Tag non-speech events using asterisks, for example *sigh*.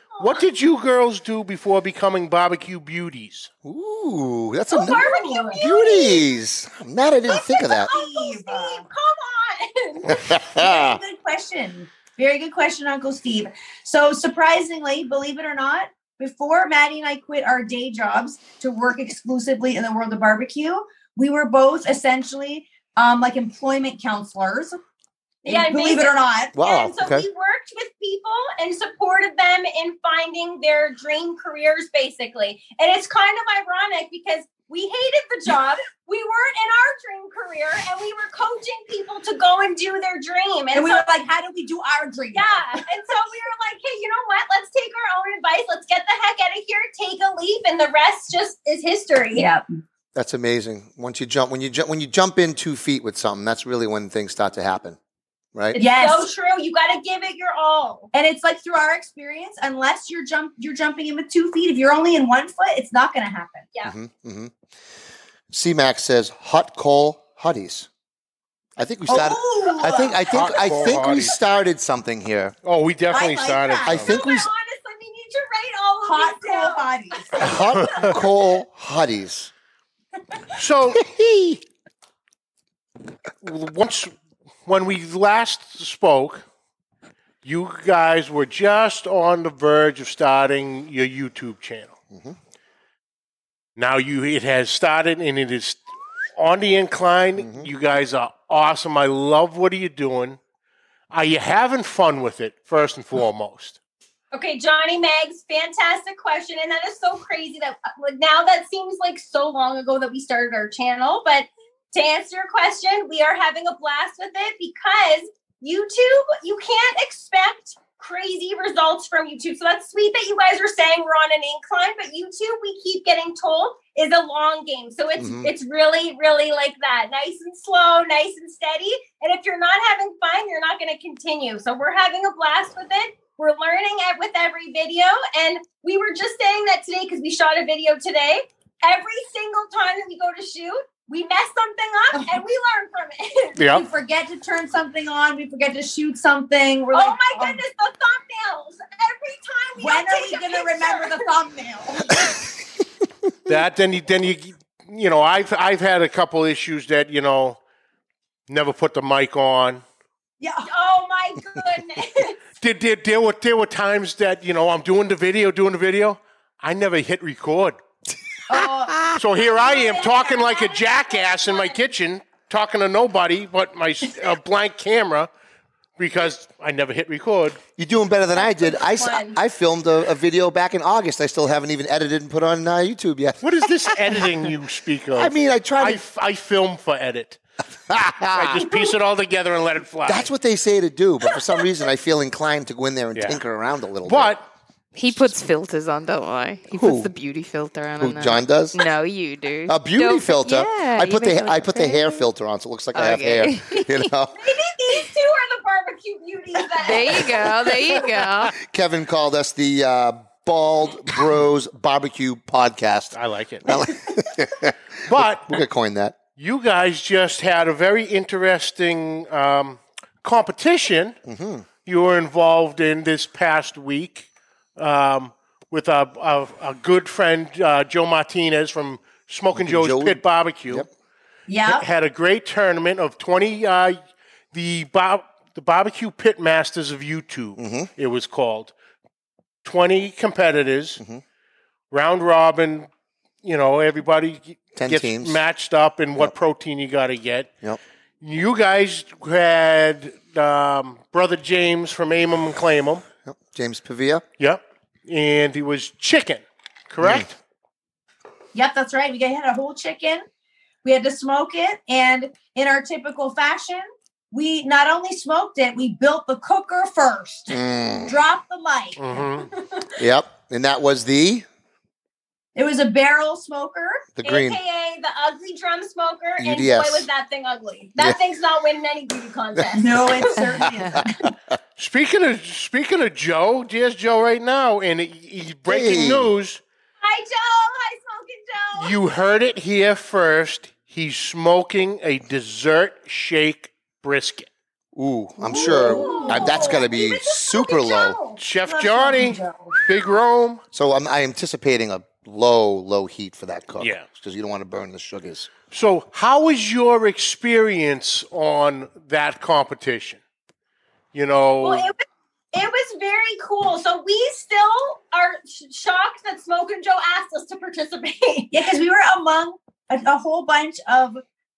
What did you girls do before becoming barbecue beauties? Ooh, that's a Barbecue beauties. I'm mad I didn't think of that. Uncle Steve, come on. Very good question. Very good question, Uncle Steve. So, surprisingly, believe it or not, before Maddie and I quit our day jobs to work exclusively in the world of barbecue, we were both essentially um, like employment counselors. Yeah, believe it or not. Wow. and so Oh, okay. we worked with people and supported them in finding their dream careers, basically. And it's kind of ironic because we hated the job, we weren't in our dream career, and we were coaching people to go and do their dream. And, And we so, were like, how do we do our dream? yeah. And so we were like, hey, you know what? Let's take our own advice. Let's get the heck out of here, take a leap, and the rest just is history. Yeah. That's amazing. Once you jump, when you jump, when you jump in two feet with something, that's really when things start to happen, right? It's Yes. so true. You got to give it your all. And it's like through our experience, unless you're jump you're jumping in with two feet. If you're only in one foot, it's not gonna happen. Yeah. hmm hmm C-Max says hot coal hotties. I think we Oh, started. I think I think Hot I coal think we hotties. started something here. Oh, we definitely I like started. that. I some. think we You know what? s- honestly, we need to write all of hot these girl down. bodies. hot coal hotties. so. once when we last spoke, you guys were just on the verge of starting your YouTube channel. Mhm. Now you it has started and it is on the incline. Mhm. You guys are awesome. I love what are you doing. Are you having fun with it first and foremost? Okay, Johnny Mags, fantastic question. And that is so crazy that like, now that seems like so long ago that we started our channel. But to answer your question, we are having a blast with it because YouTube, you can't expect crazy results from YouTube. So that's sweet that you guys are saying we're on an incline, but YouTube, we keep getting told, is a long game. So it's Mhm. it's really, really like that. Nice and slow, nice and steady. And if you're not having fun, you're not gonna continue. So we're having a blast with it. We're learning it with every video. And we were just saying that today because we shot a video today. Every single time that we go to shoot, we mess something *laughs* up and we learn from it. We forget to turn something on. We forget to shoot something. We're oh like, um, my goodness, the thumbnails. Every time we When don't are take we a going to picture. remember the thumbnail? that then you then you you know I've I've had a couple issues that you know never put the mic on. *laughs* Yeah. Oh my goodness. there, there, there were there were times that you know I'm doing the video, doing the video. I never hit record. Oh, So here I am talking like a jackass in my kitchen, talking to nobody but my s- a blank camera because I never hit record. You're doing better than I did. I, s- Fun. I filmed a, a video back in August. I still haven't even edited and put on uh, YouTube yet. *laughs* What is this editing you speak of? I mean, I tried. I, to- f- I film for edit. I just piece it all together and let it fly. that's what they say to do, but for some reason, I feel inclined to go in there and Yeah. tinker around a little But He puts filters on, don't worry. He Who? puts the beauty filter on. bit. and Who then- John does No, you do. a beauty Don't- filter. Yeah, I you put make it the look I put the hair pretty. filter on, so it looks like I have hair. Okay. You *laughs* know, Maybe these two are the barbecue beauties that There you go. There you go. Kevin called us the uh, Bald Bros Barbecue Podcast. I like it. I like- *laughs* *laughs* But We're gonna coin that. you guys just had a very interesting um, competition Mm-hmm. you were involved in this past week um, with a, a, a good friend, uh, Joe Martinez from Smoking Joe's Joe. Pit Barbecue. Yep. *laughs* Yep. had a great tournament of 20 uh, the Bob, the barbecue pit masters of YouTube Mhm. it was called 20 competitors Mhm. round robin you know everybody g- 10 gets teams. matched up and what protein you got to get Yep. you guys had um, brother James from Aim 'em and Claim 'em Yep. James Pavia. yep and it was chicken correct Yep, that's right. We got- had a whole chicken. We had to smoke it. And in our typical fashion, we not only smoked it, we built the cooker first. Mm. Drop the mic. hmm Yep. And that was the It was a barrel smoker. the green. AKA the ugly drum smoker. And boy, UDS. was that thing ugly. That Yeah. thing's not winning any beauty contest. No, it certainly *laughs* is. Speaking of speaking of Joe, there's Joe right now, and he- he's breaking Hey. news. Hi, Joe. Hi, Smoking Joe. You heard it here first. He's smoking a dessert shake brisket. Ooh, I'm sure uh, that's going to be super low. Chef Love Johnny, Smoking Joe. big room. So I'm, I'm anticipating a low, low heat for that cook. Yeah. Because you don't want to burn the sugars. So, how was your experience on that competition? You know, Well, it was, it was very cool. So we still are sh- shocked that Smoke and Joe asked us to participate. Yeah, because we were among a, a whole bunch of